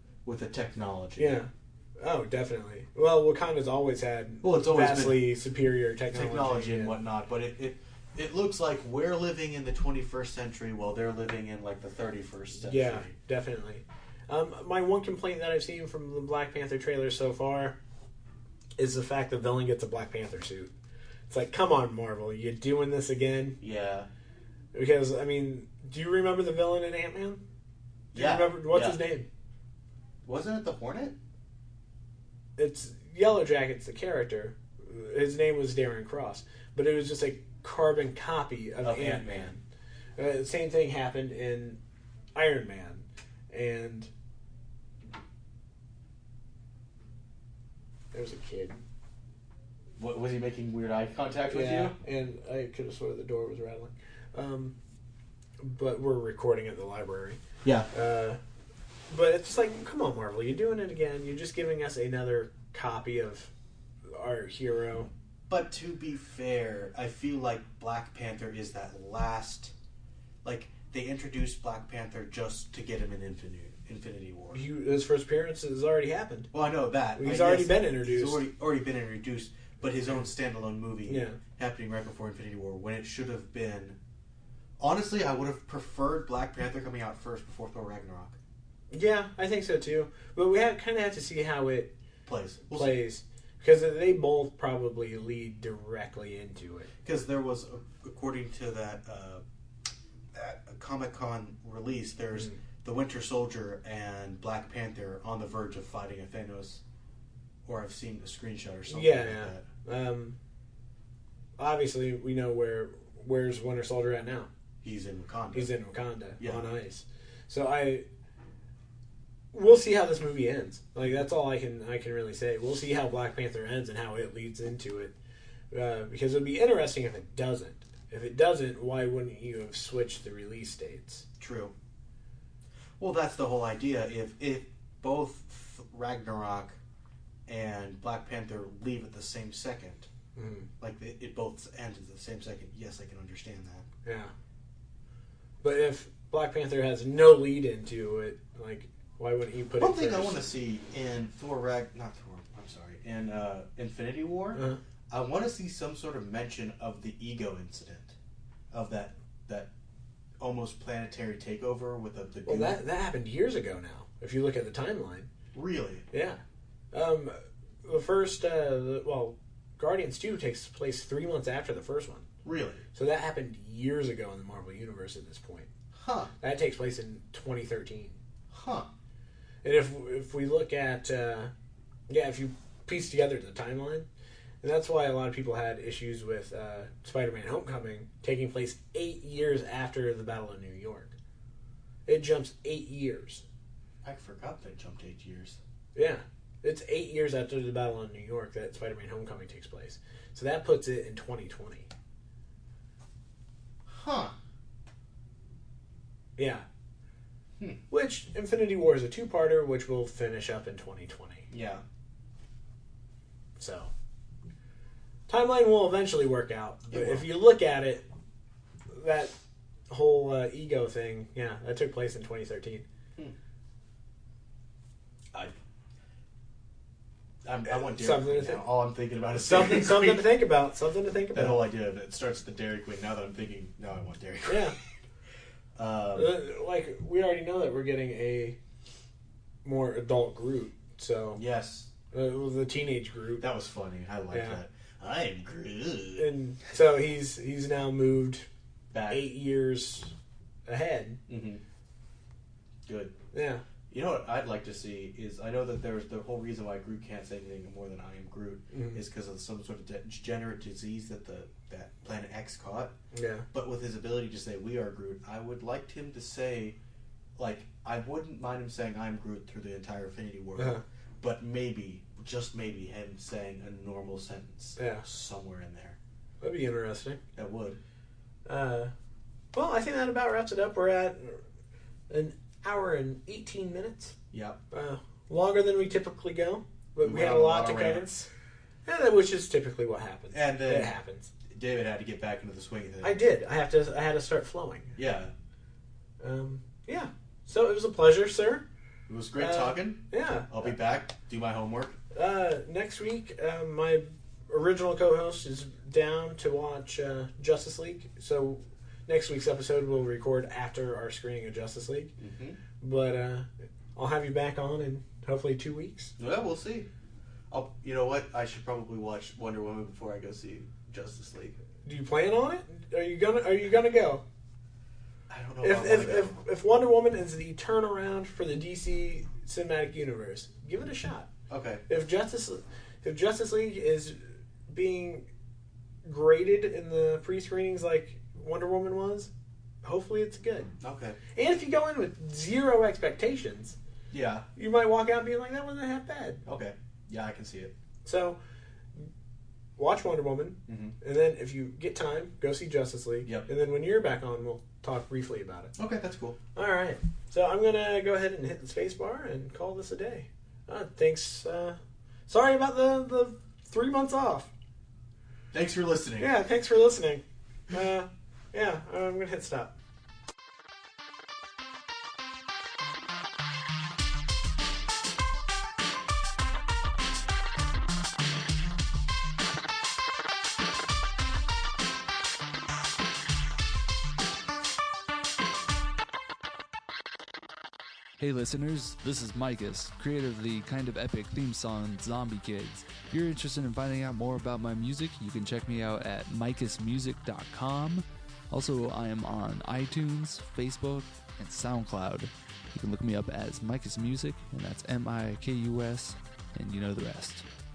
with the technology. Yeah. Oh, definitely. Well, Wakanda's always had Well, it's always been vastly superior technology. technology and yeah. whatnot, but it, it it looks like we're living in the 21st century while they're living in like the 31st century. Yeah, definitely. Um, my one complaint that I've seen from the Black Panther trailer so far is the fact the villain gets a Black Panther suit. It's like, come on, Marvel, you doing this again? Yeah. Because I mean, do you remember the villain in Ant Man? Yeah. Remember what's yeah. his name? Wasn't it the Hornet? It's Yellow Jackets, the character. His name was Darren Cross, but it was just a carbon copy of, Of Ant Man. Uh, same thing happened in Iron Man, and there was a kid. What, was he making weird eye contact with yeah, you? and I could have sworn the door was rattling. Um, but we're recording at the library. Yeah. Uh, but it's just like, come on, Marvel, you're doing it again. You're just giving us another copy of our hero. But to be fair, I feel like Black Panther is that last. Like they introduced Black Panther just to get him in Infinity Infinity War. You, his first appearance has already happened. Well, I know that He's I already guess been introduced. He's already, already been introduced, but his own standalone movie Yeah. happening right before Infinity War, when it should have been. Honestly, I would have preferred Black Panther coming out first before Thor Ragnarok Yeah, I think so too. But we have kind of have to see how it plays. plays because they both probably lead directly into it. because there was, a- according to that uh, that Comic Con release, there's Mm. the Winter Soldier and Black Panther on the verge of fighting a Thanos, or I've seen a screenshot or something Yeah, like yeah. that. Um, obviously, we know where where's Winter Soldier at now. He's in Wakanda. He's in Wakanda Yeah. on ice. So I we'll see how this movie ends. Like that's all I can I can really say. We'll see how Black Panther ends and how it leads into it. Uh, because it'd be interesting if it doesn't. If it doesn't, why wouldn't you have switched the release dates? True. Well, that's the whole idea. If if both Ragnarok and Black Panther leave at the same second, Mm, like it, it both ends at the same second, yes, I can understand that. yeah. But if Black Panther has no lead into it, like why wouldn't you put One it thing I first? want to see in Thor Rag, not Thor, I'm sorry, in uh, Infinity War, Uh-huh. I want to see some sort of mention of the ego incident, of that that almost planetary takeover with the, the Well, goo- that that happened years ago now. If you look at the timeline. really Yeah. Um, the first, uh, the- well, Guardians 2 takes place three months after the first one. really So that happened years ago in the Marvel Universe at this point. huh That takes place in 2013. huh And if, if we look at, uh, yeah, if you piece together the timeline, and that's why a lot of people had issues with uh, Spider Man Homecoming taking place eight years after the Battle of New York. It jumps eight years. I forgot that jumped eight years. Yeah. It's eight years after the Battle in New York that Spider Man Homecoming takes place. So that puts it in 2020. Huh. Yeah. Hmm. Which Infinity War is a two parter, which will finish up in 2020. Yeah. So. Timeline will eventually work out. But It if will. you look at it, that whole uh, ego thing, yeah, that took place in 2013. I'm, I want Dairy Something Queen to now. think- All I'm thinking about is Something, Dairy something to Queen. think about. Something to think That about. whole idea of it starts with the Dairy Queen. Now that I'm thinking, now I want Dairy Queen. Yeah. Um, Uh, Like, we already know that we're getting a more adult group, so. yes, uh, the teenage group, that was funny. I like Yeah. that. I am Groot. and so he's he's now moved Back. eight years ahead. Mm-hmm. Good. Yeah, You know what I'd like to see is I know that there's the whole reason why Groot can't say anything more than I am Groot Mhm. is because of some sort of de- degenerate disease that the that Planet X caught. yeah, But with his ability to say "We are Groot," I would like him to say, like, I wouldn't mind him saying "I'm Groot" through the entire Infinity War, Uh-huh. but maybe, just maybe, him saying a normal sentence Yeah. somewhere in there. that'd be interesting. That would. Uh, well, I think that about wraps it up. We're at an hour and eighteen minutes, Yep. uh, longer than we typically go, but we, went had on a lot, to of cover. rants. Yeah, that- which is typically what happens. And then- it happens. David had to get back into the swing of things. I did. I have to. I had to start flowing. Yeah, Um, yeah. So it was a pleasure, sir. it was great Uh, talking. Yeah. I'll be back. Do my homework. Uh, next week, uh, my original co-host is down to watch uh, Justice League, so next week's episode we'll record after our screening of Justice League. Mm-hmm. But uh, I'll have you back on in hopefully two weeks. Yeah, we'll see. I'll, you know what? I should probably watch Wonder Woman before I go see Justice League. Do you plan on it? Are you gonna Are you gonna go? I don't know. If Oh, I wanna if, go. if if Wonder Woman is the turnaround for the DC cinematic universe. Give it a shot. Okay. If Justice if Justice League is being graded in the pre-screenings like Wonder Woman was, hopefully it's good. Okay. And if you go in with zero expectations, Yeah. you might walk out being like, "That wasn't half bad." Okay. Yeah, I can see it. So, watch Wonder Woman, Mhm. and then if you get time, go see Justice League. Yep. And then when you're back on, we'll talk briefly about it. Okay, that's cool. All right. So I'm gonna go ahead and hit the space bar and call this a day. Uh, thanks. Uh, sorry about the the three months off. Thanks for listening. Yeah. Thanks for listening. Uh, yeah. I'm gonna hit stop. Hey listeners, this is Micus, creator of the kind of epic theme song Zombie Kids. If you're interested in finding out more about my music, you can check me out at micusmusic.com. Also, I am on iTunes, Facebook, and SoundCloud. You can look me up as Micus Music, and that's M I K U S, and you know the rest.